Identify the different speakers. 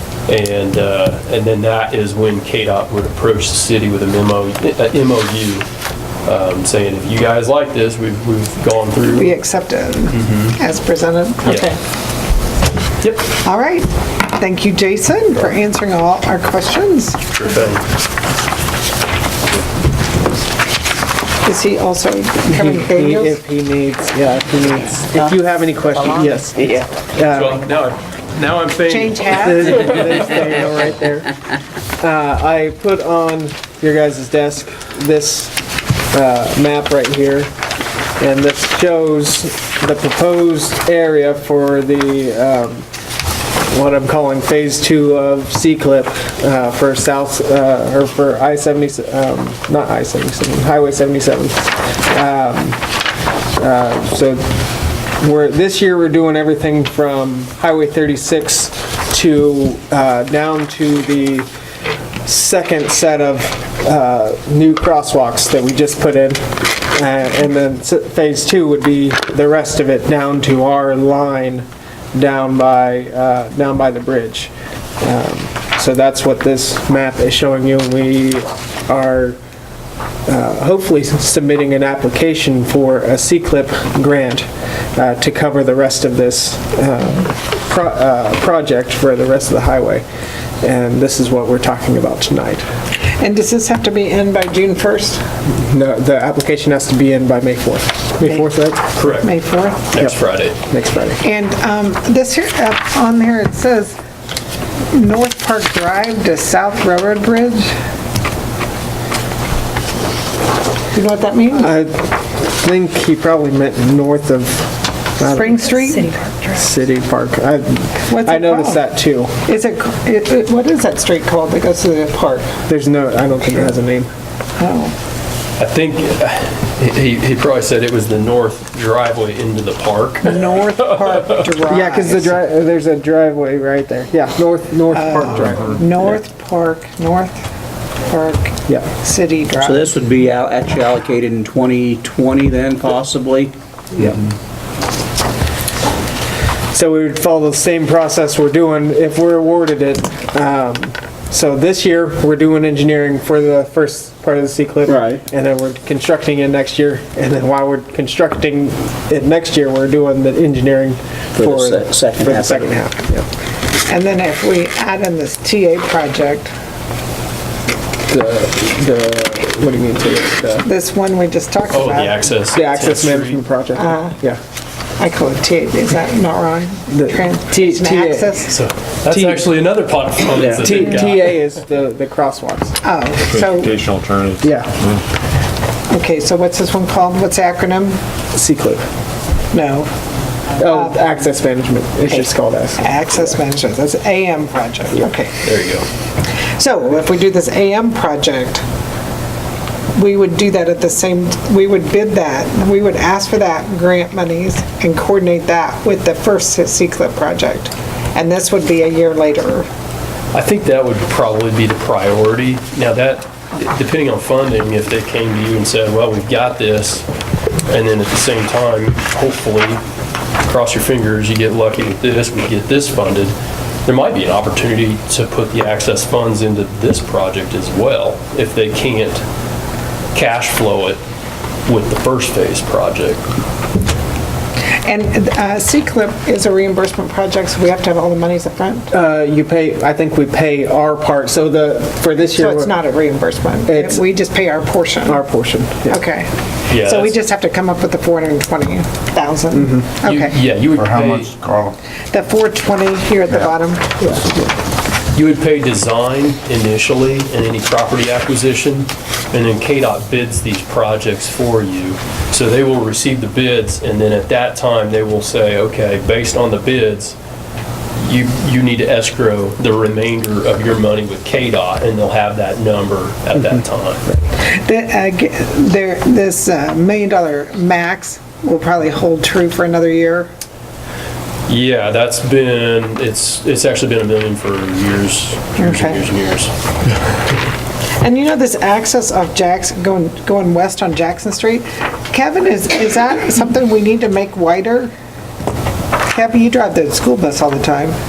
Speaker 1: And, uh, and then that is when KDOT would approach the city with a memo, a MOU, um, saying, if you guys like this, we've, we've gone through.
Speaker 2: We accept it as presented.
Speaker 1: Yeah. Yep,
Speaker 2: All right. Thank you, Jason, for answering all our questions.
Speaker 1: sure
Speaker 3: Um,
Speaker 1: thing.
Speaker 2: Is he also Kevin
Speaker 3: If he-
Speaker 2: Daniels?
Speaker 3: If he needs, yeah, if he needs, if you have any questions, yes.
Speaker 1: Well, now, I- now I'm thinking.
Speaker 2: Change hats?
Speaker 3: There's- there's Daniel right there. Uh, I put on your guys' desk this uh, map right here, and this shows the proposed area for the, um, what I'm calling Phase Two of C-CLIP uh, for South, uh, or for I-70, um, not I-77, Highway 77. uh, So we're, this year, we're doing everything from Highway 36 to, uh, down to the second set of uh, new crosswalks that we just put in. Uh, And then s- Phase 2 would be the rest of it down to our line down by, uh, down by the bridge. Um, So that's what this map is showing you. We are hopefully submitting an application for a C-CLIP grant uh, to cover the rest of this uh, pro- uh, project for the rest of the highway. And this is what we're talking about tonight.
Speaker 2: And does this have to be in by June 1st,
Speaker 3: No, The application has to be in by May 4th. May 4th, right?
Speaker 2: May
Speaker 1: Correct,
Speaker 2: 4th?
Speaker 1: next Friday.
Speaker 3: Next Friday.
Speaker 2: And um, this here, up on there, it says North Park Drive to South Railroad Bridge. You know what that means?
Speaker 3: I think he probably meant north of
Speaker 2: Spring Street?
Speaker 4: City Park Drive.
Speaker 3: City Park. I
Speaker 2: What's
Speaker 3: I
Speaker 2: it
Speaker 3: noticed
Speaker 2: called?
Speaker 3: that too.
Speaker 2: Is it, it- it- what is that street called that goes to the park?
Speaker 3: There's no, I don't think it has a name.
Speaker 2: Oh,
Speaker 1: I think uh, he, he probably said it was the north driveway into the park.
Speaker 2: North Park Drive.
Speaker 3: Yeah, because the drive, there's a driveway right there. Yeah, north, north Park Drive.
Speaker 2: North Park, North Park
Speaker 3: Yeah.
Speaker 2: City Drive.
Speaker 5: So this would be al- actually allocated in 2020 then, possibly?
Speaker 3: So we would follow the same process we're doing if we're awarded it. Um, So this year, we're doing engineering for the first part of the C-CLIP.
Speaker 5: Right.
Speaker 3: And then we're constructing it next year, and then while we're constructing it next year, we're doing the engineering
Speaker 5: the
Speaker 3: for.
Speaker 5: se- second
Speaker 3: for the
Speaker 5: half of
Speaker 3: second
Speaker 5: it.
Speaker 3: half, yeah.
Speaker 2: And then if we add in this TA project,
Speaker 3: The, the, what do you mean, to it? The-
Speaker 2: this one we just talked
Speaker 1: Oh,
Speaker 2: about.
Speaker 1: the access.
Speaker 3: the access
Speaker 1: to the
Speaker 3: management project? Yeah.
Speaker 2: I call it TA, is that not wrong?
Speaker 3: The
Speaker 2: Transportation
Speaker 3: T- TA.
Speaker 2: access?
Speaker 1: street. So That's
Speaker 3: T-
Speaker 1: actually another pot of funds that
Speaker 3: T-
Speaker 1: they've got.
Speaker 3: TA is the, the crosswalks.
Speaker 2: Oh, so,
Speaker 6: Transportation alternatives.
Speaker 3: Yeah,
Speaker 2: okay, so what's this one called? What's the acronym?
Speaker 3: C-CLIP.
Speaker 2: No,
Speaker 3: Oh, access management, it's just called S.
Speaker 2: Access Management, that's AM project, okay.
Speaker 1: There you go.
Speaker 2: So if we do this AM project, we would do that at the same, we would bid that, and we would ask for that grant monies and coordinate that with the first C-CLIP project. And this would be a year later.
Speaker 1: I think that would probably be the priority. Now that, depending on funding, if they came to you and said, well, we've got this, and then at the same time, hopefully, cross your fingers, you get lucky with this, we get this funded, there might be an opportunity to put the access funds into this project as well, if they can't cash flow it with the first phase project.
Speaker 2: And uh, C-CLIP is a reimbursement project, so we have to have all the monies upfront?
Speaker 3: Uh, you pay, I think we pay our part, so the, for this year.
Speaker 2: So it's not a reimbursement?
Speaker 3: It's-
Speaker 2: We just pay our portion?
Speaker 3: Our portion, yeah.
Speaker 2: Okay.
Speaker 1: Yeah,
Speaker 2: So we
Speaker 1: that's-
Speaker 2: just have to come up with the 420,000?
Speaker 3: Mm-hmm.
Speaker 1: You-
Speaker 2: Okay.
Speaker 1: Yeah, you would
Speaker 6: Or how
Speaker 1: pay-
Speaker 6: much, Carl?
Speaker 2: The 420 here at the bottom?
Speaker 1: You would pay design initially and any property acquisition, and then KDOT bids these projects for you. So they will receive the bids, and then at that time, they will say, okay, based on the bids, you, you need to escrow the remainder of your money with KDOT, and they'll have that number at that time.
Speaker 2: The, uh, g- there, this uh, million dollar max will probably hold true for another year.
Speaker 1: Yeah, that's been, it's, it's actually been a million for years, years
Speaker 2: Okay.
Speaker 1: and years and years.
Speaker 2: And you know this access of Jackson, going, going west on Jackson Street? Kevin, is, is that something we need to make wider? Kevin, you drive the school bus all the time.